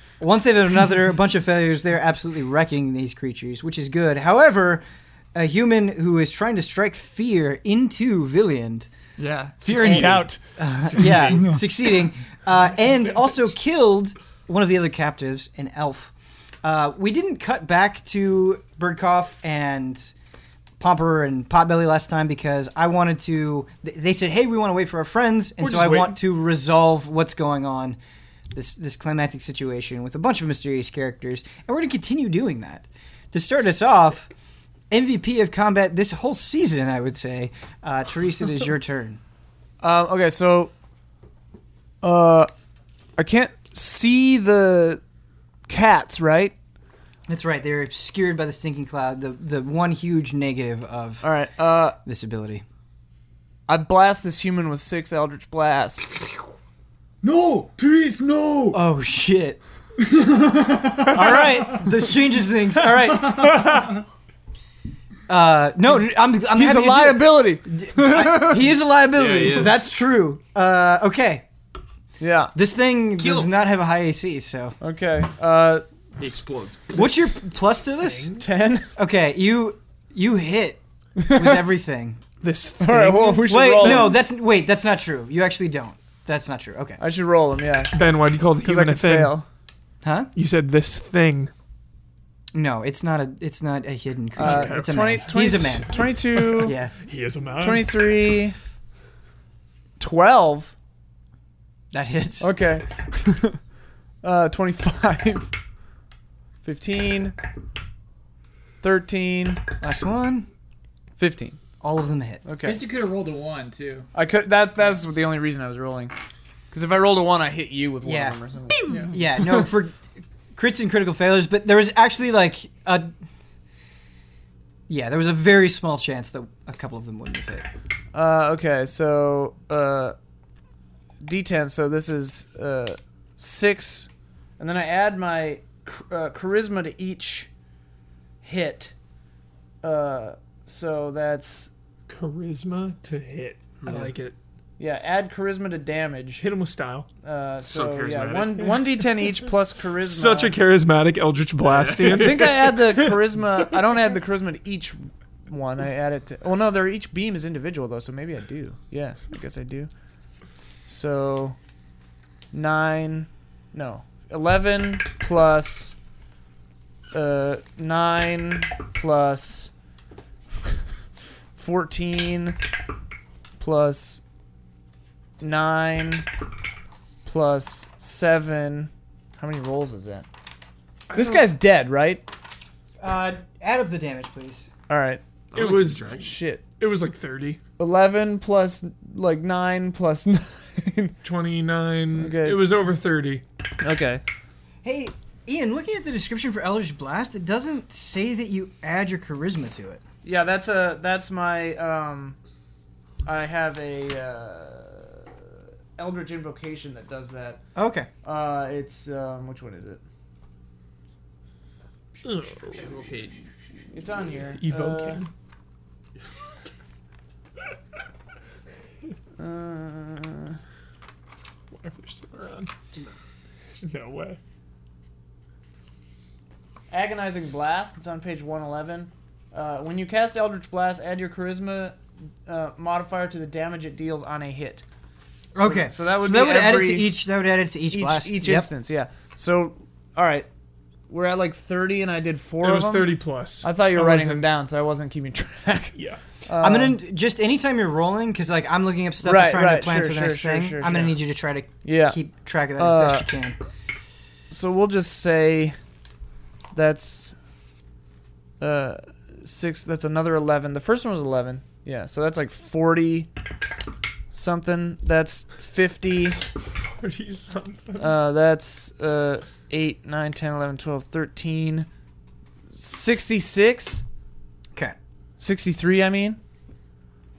once they've had another bunch of failures, they're absolutely wrecking these creatures, which is good. However, a human who is trying to strike fear into Villiand. yeah. Fear and doubt. yeah, succeeding, uh, and also killed one of the other captives, an elf. Uh, we didn't cut back to Birdcough and Pomper and Potbelly last time because I wanted to. th- They said, "Hey, we want to wait for our friends," and We're so just I waiting. want to resolve what's going on. This this climactic situation with a bunch of mysterious characters, and we're going to continue doing that. To start us off, MVP of combat this whole season, I would say. Uh, Teresa, it is your turn. Um, okay, so uh, I can't see the cats, right? That's right. They're obscured by the stinking cloud. The the one huge negative of All right. Uh, this ability. I blast this human with six Eldritch blasts. No, trees, no. Oh shit! All right, this changes things. All right. Uh, no, I'm I'm He's happy a to do it. liability. I- he is a liability. Yeah, he is. That's true. Uh, okay, yeah. this thing Kill does him. not have a high AC. So, Okay. Uh, He explodes. what's your plus to this? ten. Okay, you you hit with everything. This. Thing. All right. Well, we should wait, roll. no, Him. that's wait, that's not true. You actually don't. That's not true. Okay, I should roll him. Yeah. Ben, why do you call the Because I human a could thing? fail. huh? You said this thing. No, it's not a it's not a hidden creature. Uh, it's a 20, man. He's a man. 22. Yeah. He is a man. 23 12 That hits. okay uh 25 15 13 Last one. 15 All of them hit. I okay guess you could have rolled a one too. i could that that's the only reason i was rolling because if i rolled a one i hit you with one Yeah. of them or something Yeah, no, for crits and critical failures, but there was actually like a Yeah, there was a very small chance that a couple of them wouldn't have hit. uh okay so uh d10 so this is uh six and then i add my ch- uh, charisma to each hit uh so that's Charisma to hit. I like it. Yeah, add charisma to damage. Hit him with style. Uh, So so yeah, charismatic. one one d10 each plus charisma. Such a charismatic Eldritch Blast, I dude. think I add the charisma. I don't add the charisma to each one. I add it to. Well, no, they're each beam is individual though, so maybe I do. Yeah, I guess I do. So nine, no, eleven plus uh nine plus fourteen plus nine plus seven. How many rolls is that? This guy's dead, right? Uh add up the damage, please. All right. I It like was- the dragon. Shit. It was like 30. 11 plus like 9 plus 9. 29. Okay. It was over 30. okay. Hey, Ian, looking at the description for Eldritch Blast, it doesn't say that you add your charisma to it. Yeah, that's a that's my um I have a uh Eldritch invocation that does that. Okay. Uh it's um which one is it? Okay. It's on here. Evoking. Uh, uh, What if they're still around? No way. Agonizing Blast. It's on page 111. Uh, when you cast Eldritch Blast, add your charisma uh, modifier to the damage it deals on a hit. Okay. so that would that be would add it to every- each that would add it to each, each blast. each Yep. instance. Yeah. So, all right, we're at like thirty, and I did four. It of was them. 30 plus. I thought you were I writing wasn't- them down, so I wasn't keeping track. Yeah. I'm gonna just anytime you're rolling, because like I'm looking up stuff and Um, Right, trying right, to plan sure, for the sure, next sure, thing. sure, I'm gonna sure. need you to try to Yeah. keep track of that as Uh, best you can. So we'll just say that's uh six. That's another eleven. The first one was eleven. Yeah. So that's like forty something. That's fifty. 30 something. Uh, that's uh 8 9 10 11 12 13 66 Okay. 63 i mean